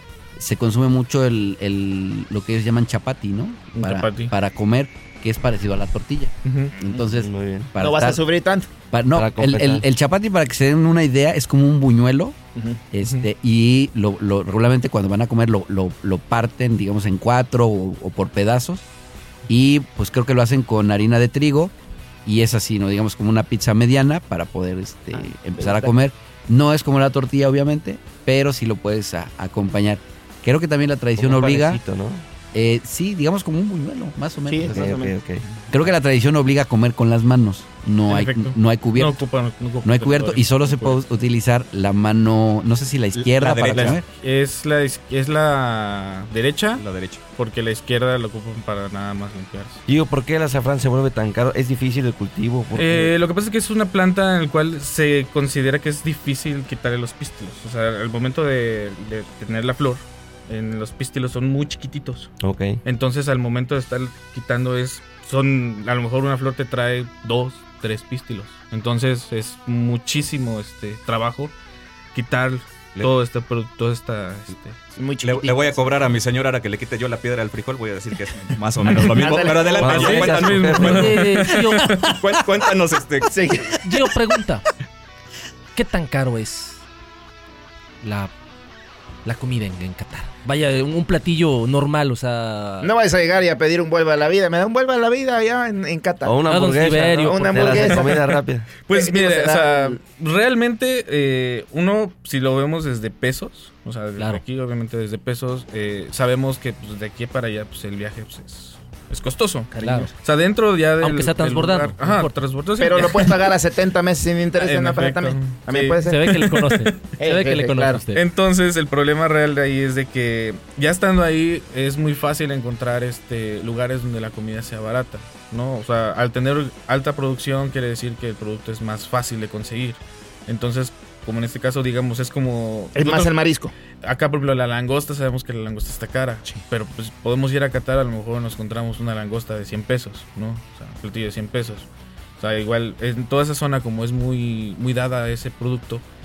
se consume mucho el, el- lo que ellos llaman chapati, ¿no? Un Para, chapati. para comer, que es parecido a la tortilla. Ujú. Entonces, para no vas a estar- sufrir tanto. Pa- no, Para el, completar. el- el chapati, para que se den una idea, es como un buñuelo. este, Y lo, lo- regularmente cuando van a comer lo, lo- lo parten, digamos, en cuatro o, o por pedazos. Y pues creo que lo hacen con harina de trigo. Y es así, ¿no? Digamos, como una pizza mediana para poder Ah, este, empezar a perfecto. comer. No es como la tortilla, obviamente, pero sí lo puedes a- acompañar. Creo que también la tradición Como un obliga. panecito, ¿no? eh, sí, digamos como un buñuelo, más o menos. Sí, Ok, más o ok, menos. ok. Creo que la tradición obliga a comer con las manos. No, En hay, efecto. no hay cubierto. No ocupa- ocupa No hay cubierto y solo se puede cubierto. utilizar la mano, no sé si la izquierda La para derecha. comer. Es la, is- es la derecha, La derecha. porque la izquierda la ocupan para nada más limpiarse. Digo, ¿por qué el azafrán se vuelve tan caro? ¿Es difícil el cultivo? ¿Por qué? Eh, lo que pasa es que es una planta en la cual se considera que es difícil quitarle los pístilos. O sea, al momento de, de tener la flor, en los pístilos son muy chiquititos. ok. Entonces, al momento de estar quitando es, son, a lo mejor una flor te trae dos, tres pístilos. Entonces, es muchísimo este trabajo quitar Le- todo este producto, toda esta, este- Muy Le, chiquitito. le voy a cobrar a mi señora ahora que le quite yo la piedra al frijol, voy a decir que es más o menos lo mismo. Ándale. Pero adelante, Bueno, Gio, sí, cuéntanos, sí, cuéntanos, Eh, eh, Gio, cuéntanos, este, Sí. Gio, pregunta. ¿Qué tan caro es la, la comida en, en Qatar? Vaya, un, un platillo normal, o sea... No vas a llegar y a pedir un vuelva a la vida. Me da un vuelva a la vida allá en, en Qatar. O una Ah, don hamburguesa, Silverio, ¿no? Una De las de hamburguesa. comida rápida. Pues Digo, mire, se o da sea, el- realmente eh, uno, si lo vemos desde pesos, o sea, desde Claro. aquí obviamente desde pesos, eh, sabemos que pues, de aquí para allá pues, el viaje pues, es es costoso. Claro. O sea, dentro ya del, Aunque sea del transbordando, lugar- no Ajá, importa. transbordando, sí. Pero lo puedes pagar a 70 meses sin interés En en una efecto. también. También Sí. puede ser. Se ve que le conoce. Se ve Eh, que le eh, conoce a claro. usted. Entonces, el problema real de ahí es de que ya estando ahí es muy fácil encontrar este lugares donde la comida sea barata, ¿no? O sea, al tener alta producción quiere decir que el producto es más fácil de conseguir. Entonces, como en este caso, digamos, es como... Es más el marisco. Acá, por ejemplo, la langosta, sabemos que la langosta está cara. Pero pues podemos ir a Qatar, a lo mejor nos encontramos una langosta de 100 pesos, ¿no? O sea, un platillo de 100 pesos. O sea, igual, en toda esa zona, como es muy, muy dada a ese producto,